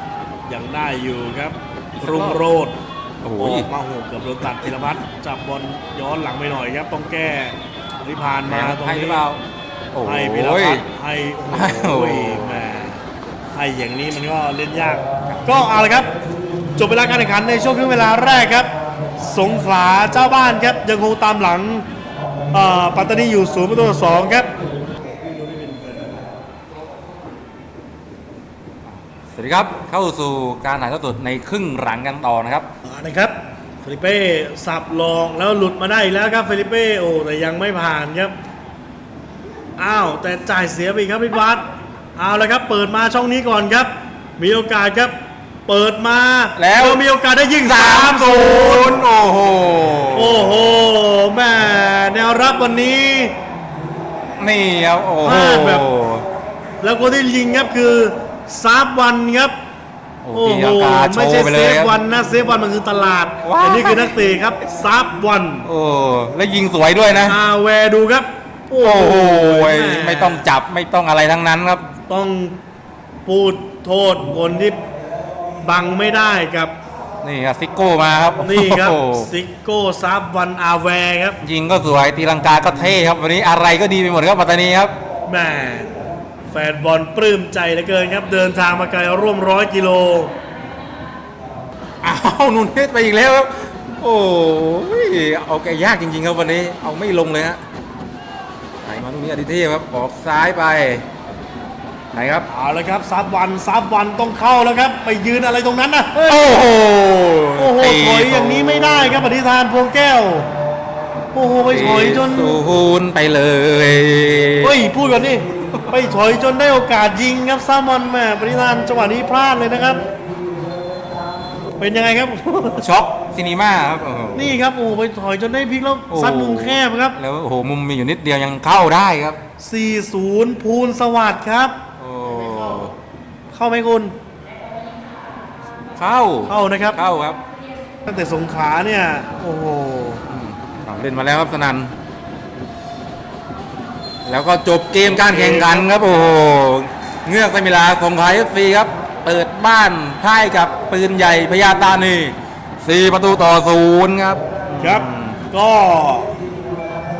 ยังได้อยู่ครับรุ่งโรดโอ้โหออกมาโหเกือบโดนตัดธีรพัฒน์จับบอลย้อนหลังไปหน่อยครับ ต้องแก้ริพานมาตรงให้หรืนี้อเปล่าโอ้ให้โหพิรพัฒน์ให้โอ้โอ้โหโหแหมให้อย่างนี้มันก็เล่นยาก ก็เอาละครับ จบเวลาการแข่งขันในช่วงครึ่งเวลาแรกครับ สงขลาเจ้าบ้านครับ ยังคงตามหลังเอ่อปัตตานีอยู่ศูนย์ประตูต่อสองครับ สวัสดีครับเข้าสู่การถ่ายทอดสดในครึ่งหลังกันต่อนะครับอ่านะครับเฟลิเป้สับลองแล้วหลุดมาได้อีกแล้วครับเฟลิเป้โอ้แต่ยังไม่ผ่านครับอ้าวแต่จ่ายเสียไปอีกครับพิทวัฒน์เอาละครับ เปิดมาช่องนี้ก่อนครับ มีโอกาสครับ เปิดมาแล้วมีโอกาสได้ยิง3 3 0 0โอ้โห โอ้โหแม่แนวรับวันนี้ นี่ครับโอ้พโห ลาดแบบ แล้วคนที่ยิงครับคือซาบวันครับโอ้โอ้โหโหตีลังกาโชไม่ใช่ว์ไปเซเลยฟครับวันนะเซฟวันมันคือตลาดว้ายอันนี้คือนักเตะครับซับวันโอ้แล้วยิงสวยด้วยนะ อาแวร์ดูครับ โอ้โอ้โหแไม่ต้องจับไม่ต้องอะไรทั้งนั้นครับ ต้องพูดโทษคนที่ บังไม่ได้กับนี่ครับซิโก้มาครับนี่ครับโอ้โหซิโก้ซับวันอาแวร์ครับยิงก็สวยตีลังกาก็เท่ครับวันนี้อะไรก็ดีไปหมดครับปัตตานีครับแหม่แฟนบอลปลื้มใจเหลือเกินครับ เดินทางมาไกลร่วมร้อยกิโลอ้าวนุนเทสไปอีกแล้วครับโอ้ยเอาแกยากจริง ๆ ครับวันนี้เอาไม่ลงเลยฮะไหนมาตรงนี้อดิเทพครับออกซ้ายไป ไหนครับ เอาละครับซับวันซับวันต้องเข้าแล้วครับ ไปยืนอะไรตรงนั้นนะเฮ้ยโอ้โหโอ้โหตีถอยอย่างนี้ไม่ได้ครับปฏิทานพวงแก้ว โอ้โหไปถอยจนศูนย์ไปเลยเฮ้ยพูดก่อนนี่ไปถอยจนได้โอกาสยิงครับซามอนแหม่ปริธานจังหวะนี้พลาดเลยนะครับ เป็นยังไงครับ ช็อกซินีมาครับโอ้โหนี่ครับโอ้โหไปถอยจนได้พลิกแล้วโอ้ซัดมุมแคบครับ แล้วโอ้โหมุมมีอยู่นิดเดียวยังเข้าได้ครับ 4-0 ภูลสวัสดิ์ครับโอ้ เข้าไหมคุณ เข้าเข้านะครับ เข้าครับ ตั้งแต่สงขลาเนี่ย โอ้โหอืมเอาเล่นมาแล้วครับสนันแล้วก็จบเกมการแข่งขันครับ โอ้โหเงือกสมิลาสงขลาเอฟซีครับ เปิดบ้านพ่ายกับปืนใหญ่พญาตานีสี่ประตูต่อศูนย์ครับ ครับ ก็